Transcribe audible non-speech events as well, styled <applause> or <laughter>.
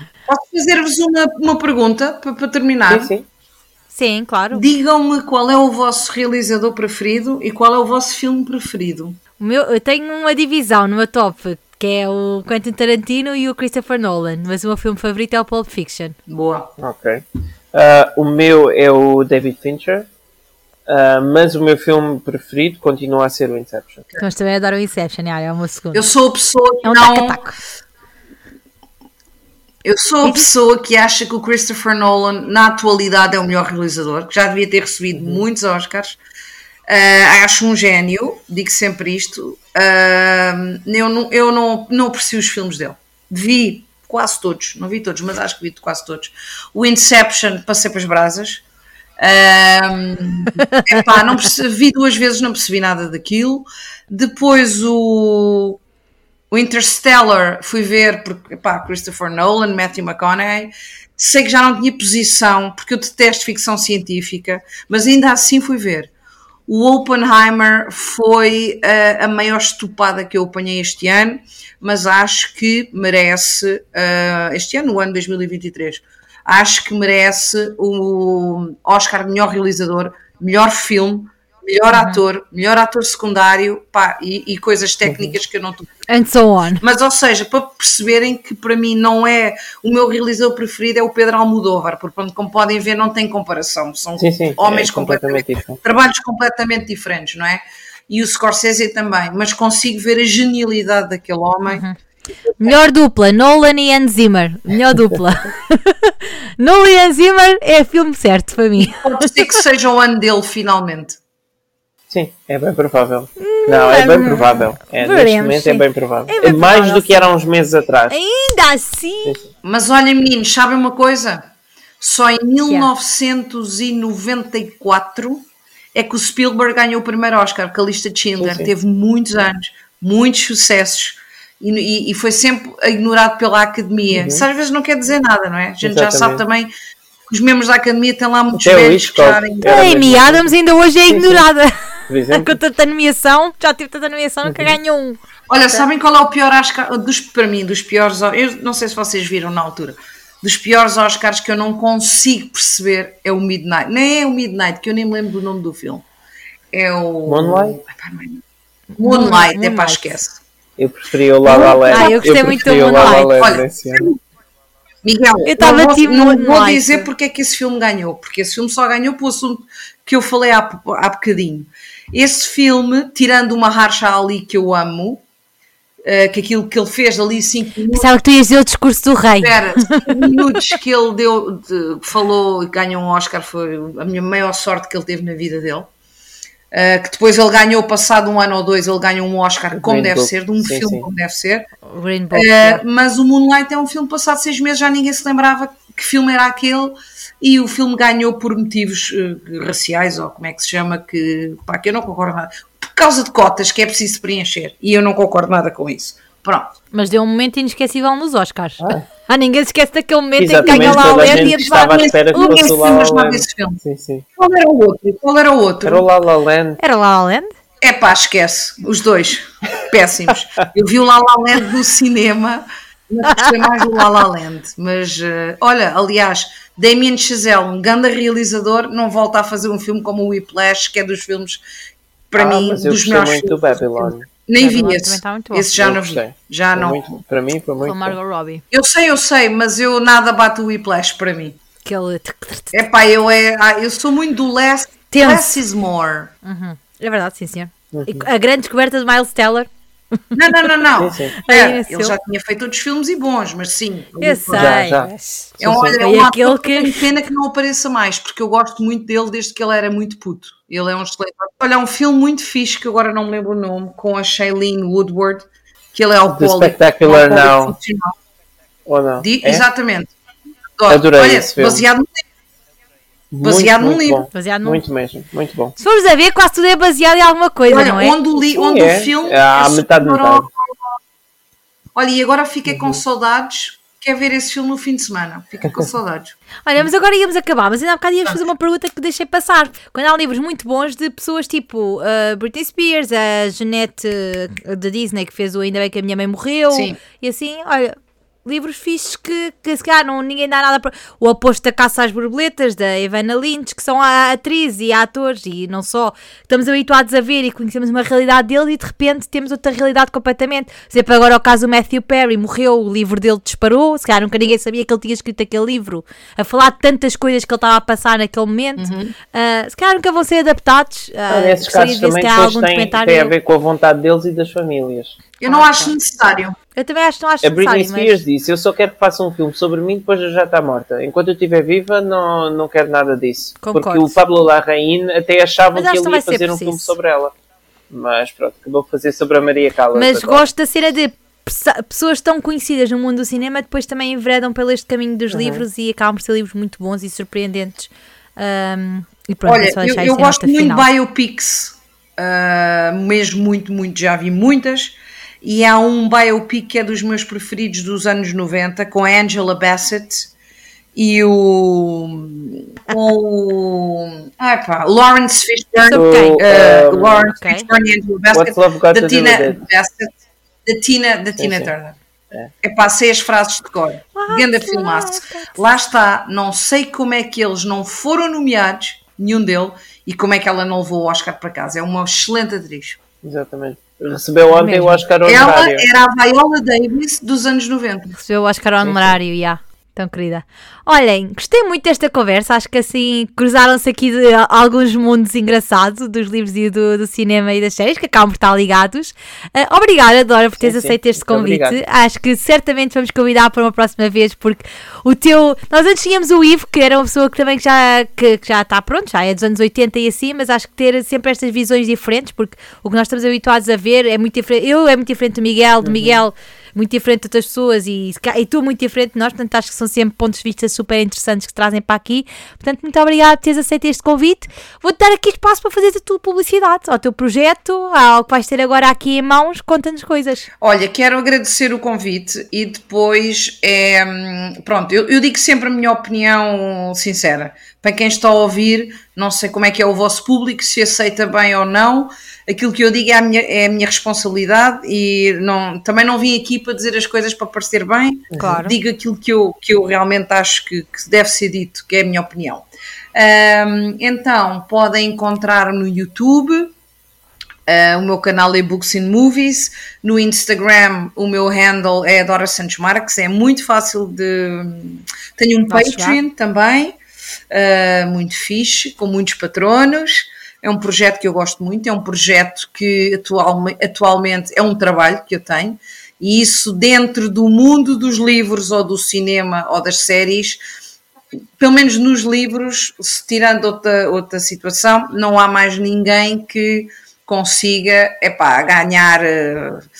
Posso fazer-vos uma, uma pergunta para, para terminar? Sim, sim. Sim, claro. Digam-me qual é o vosso realizador preferido e qual é o vosso filme preferido. O meu, eu tenho uma divisão no meu top que é o Quentin Tarantino e o Christopher Nolan, mas o meu filme favorito é o Pulp Fiction. Boa. Ok. Uh, o meu é o David Fincher, uh, mas o meu filme preferido continua a ser o Inception. Então também adoro o Inception, é, o meu segundo. Eu sou a pessoa que é um não... Taca Eu sou a pessoa que acha que o Christopher Nolan, na atualidade, é o melhor realizador, que já devia ter recebido uhum. muitos Oscars. Uh, acho um gênio, digo sempre isto. Uh, eu não, eu não, não aprecio os filmes dele. Vi quase todos, não vi todos, mas acho que vi quase todos. O Inception, passei para as brasas. Uh, epá, não percebi, vi duas vezes, não percebi nada daquilo. Depois o, o Interstellar fui ver porque epá, Christopher Nolan, Matthew McConaughey. Sei que já não tinha posição porque eu detesto ficção científica, mas ainda assim fui ver. O Oppenheimer foi a, a maior estupada que eu apanhei este ano, mas acho que merece, uh, este ano, o ano 2023, acho que merece o Oscar de melhor realizador, melhor filme, melhor uhum. ator, melhor ator secundário pá, e, e coisas técnicas que eu não estou. And so on. Mas, ou seja, para perceberem que para mim não é o meu realizador preferido, é o Pedro Almodóvar, porque, como podem ver, não tem comparação. São sim, sim, homens é completamente, completamente trabalhos completamente diferentes, não é? E o Scorsese também, mas consigo ver a genialidade daquele homem. Uhum. Melhor dupla, Nolan e Hans Zimmer. Melhor dupla. <laughs> Nolan e Hans Zimmer é filme certo para mim. Pode ser que seja o ano dele, finalmente. Sim, é bem provável. Hum, não, é bem provável. É, neste momento sim. é bem provável. É, bem mais provável, do que era uns meses atrás. Ainda assim. Mas olhem, meninos, sabem uma coisa? Só em 1994 é que o Spielberg ganhou o primeiro Oscar, que a lista de Schindler. Sim, sim. Teve muitos anos, muitos sucessos. E, e, foi sempre ignorado pela academia. Uhum. Isso às vezes não quer dizer nada, não é? A gente Exatamente. já sabe também que os membros da academia têm lá muitos velhos que Amy Adams ainda hoje é ignorada. Por exemplo. Com tanta nomeação, já tive tanta nomeação, nunca uhum. ganhou um. Olha, sabem qual é o pior Oscar, dos, para mim, dos piores, eu não sei se vocês viram na altura, dos piores Oscars que eu não consigo perceber é o Midnight. Nem é o Midnight, que eu nem me lembro do nome do filme. É o... Moonlight? Moonlight, é pá, esquece. Eu preferi o La La Land. Ah, eu gostei eu muito do Moonlight. Olha, Miguel, eu estava tipo não, não vou dizer porque é que esse filme ganhou, porque esse filme só ganhou pelo assunto que eu falei há, há bocadinho. Esse filme, tirando uma Harsha Ali que eu amo, uh, que aquilo que ele fez ali 5 minutos. Pensava que tu ias dizer o discurso do rei. Espera, 5 minutos que ele deu, de, falou e ganhou um Oscar foi a minha maior sorte que ele teve na vida dele. Uh, que depois ele ganhou, passado um ano ou dois, ele ganhou um Oscar como Green deve Book. ser, de um sim, filme sim. como deve ser. Green Book, uh, mas o Moonlight é um filme passado seis meses, já ninguém se lembrava que filme era aquele e o filme ganhou por motivos uh, raciais, ou como é que se chama, que, pá, que eu não concordo nada. Por causa de cotas que é preciso preencher. E eu não concordo nada com isso. Pronto. Mas deu um momento inesquecível nos Oscars. Ah, ah ninguém se esquece daquele momento Exatamente, em que ganha lá o LED e a estava à espera que fosse o La La Land. Sim, sim. Qual era o outro? Qual era o outro? Era o La La Land. Era o La La Land? É pá, esquece. Os dois. Péssimos. Eu vi o La La Land no cinema mas gostei mais do La La Land. Mas, uh, olha, aliás, Damien Chazelle, um grande realizador, não volta a fazer um filme como o Whiplash, que é dos filmes, para ah, mim, dos melhores muito filmes. Babylon. Nem vi esse. Tá esse já eu não vi. Já foi não. Muito, para mim foi muito. Com Margot Robbie. Eu sei, eu sei, mas eu nada bato o Whiplash para mim. Aquele. É pá, eu, é, ah, eu sou muito do less, less is more. Uhum. É verdade, sim, senhor. Uhum. A grande descoberta de Miles Teller. Não, não, não, não. <laughs> Sim, sim. É, ele já tinha feito outros filmes e bons, mas sim. Eu sei. Já, já. É, um, é um aquele que... pena que não apareça mais, porque eu gosto muito dele desde que ele era muito puto. Ele é um excelente. Olha, um filme muito fixe, que agora não me lembro o nome, com a Shailene Woodward, que ele é alcoólico. The Spectacular Now. Ou não? De, é? Exatamente. Adorei Olha, esse filme. baseado no Baseado muito, num livro. Bom. Baseado num... Muito mesmo, muito bom. Se formos a ver, quase tudo é baseado em alguma coisa, Olha, não é? Onde o, li, onde é. o filme. É, a metade, metade. Olha, e agora fiquei uhum. com saudades. Quer ver esse filme no fim de semana? Fica com <laughs> saudades. Olha, mas agora íamos acabar, mas ainda há bocado íamos fazer uma pergunta que deixei passar. Quando há livros muito bons de pessoas tipo uh, Britney Spears, a Jeanette uh, da Disney que fez o Ainda Bem que a Minha Mãe Morreu, Sim. e assim, olha, livros fixos que, que se calhar não, ninguém dá nada para. O Oposto da Caça às Borboletas, da Ivana Lynch, que são atrizes e atores, e não só estamos habituados a ver e conhecemos uma realidade deles e de repente temos outra realidade completamente. Por exemplo, agora o caso do Matthew Perry morreu, o livro dele disparou, se calhar nunca ninguém sabia que ele tinha escrito aquele livro, a falar de tantas coisas que ele estava a passar naquele momento. Uhum. Uh, se calhar nunca vão ser adaptados. Uh, nesses casos também têm, têm a ver com a vontade deles e das famílias. Eu não acho necessário. Eu também acho, não acho A Britney Spears mas... disse: Eu só quero que faça um filme sobre mim depois de já estar morta. Enquanto eu estiver viva, não, não quero nada disso. Concordo. Porque o Pablo Larraín até achava que ele ia fazer um filme sobre ela. Mas pronto, acabou de fazer sobre a Maria Callas. Mas agora. gosto da cena de pessoas tão conhecidas no mundo do cinema depois também enveredam pelo este caminho dos uhum. livros e acabam por ser livros muito bons e surpreendentes. Um, e pronto, Olha, é eu, eu gosto muito de biopics, uh, mesmo muito, muito, já vi muitas e há um biopic que é dos meus preferidos dos anos 90 com a Angela Bassett e o com o ah, pá, Lawrence Fishburne okay. uh, uh, Lawrence okay. Fishburne e Angela Bassett da Tina Bassett da Tina, da Tina Turner. É. é pá, sei as frases de cor. Grande filmaço. lá está, não sei como é que eles não foram nomeados nenhum deles e como é que ela não levou o Oscar para casa. É uma excelente atriz. Exatamente Recebeu ontem Mesmo. o Oscar honorário. Ela era a Viola Davis dos anos 90. Recebeu o Oscar honorário, já. Yeah. Tão querida. Olhem, gostei muito desta conversa. Acho que assim cruzaram-se aqui alguns mundos engraçados dos livros e do, do, cinema e das séries que acabam por estar ligados. Uh, obrigada, Dora, por teres sim, aceito sim. este convite. Obrigado. Acho que certamente vamos convidar para uma próxima vez, porque o teu. Nós antes tínhamos o Ivo, que era uma pessoa que também já, que, que, já está pronto, já é dos anos 80 e assim, mas acho que ter sempre estas visões diferentes, porque o que nós estamos habituados a ver é muito diferente. Eu é muito diferente do Miguel, do uhum. Miguel muito diferente de outras pessoas e, e tu muito diferente de nós, portanto acho que são sempre pontos de vista super interessantes que trazem para aqui. Portanto, muito obrigada por teres aceito este convite. Vou-te dar aqui espaço para fazer a tua publicidade, ao teu projeto, ao que vais ter agora aqui em mãos, conta-nos coisas. Olha, quero agradecer o convite e depois, é, pronto, eu, eu digo sempre a minha opinião sincera. Para quem está a ouvir, não sei como é que é o vosso público, se aceita bem ou não, aquilo que eu digo é a minha, é a minha responsabilidade e não, também não vim aqui para dizer as coisas para parecer bem. Claro. Digo aquilo que eu, que eu realmente acho que, que deve ser dito, que é a minha opinião. Um, então, podem encontrar no YouTube. Uh, o meu canal é Books and Movies. No Instagram, o meu handle é Dora Santos Marques. É muito fácil de. Tenho um Patreon também, uh, muito fixe, com muitos patronos. É um projeto que eu gosto muito, é um projeto que atual, atualmente é um trabalho que eu tenho, e isso dentro do mundo dos livros ou do cinema ou das séries, pelo menos nos livros, tirando outra, outra situação, não há mais ninguém que consiga epá, ganhar, eh,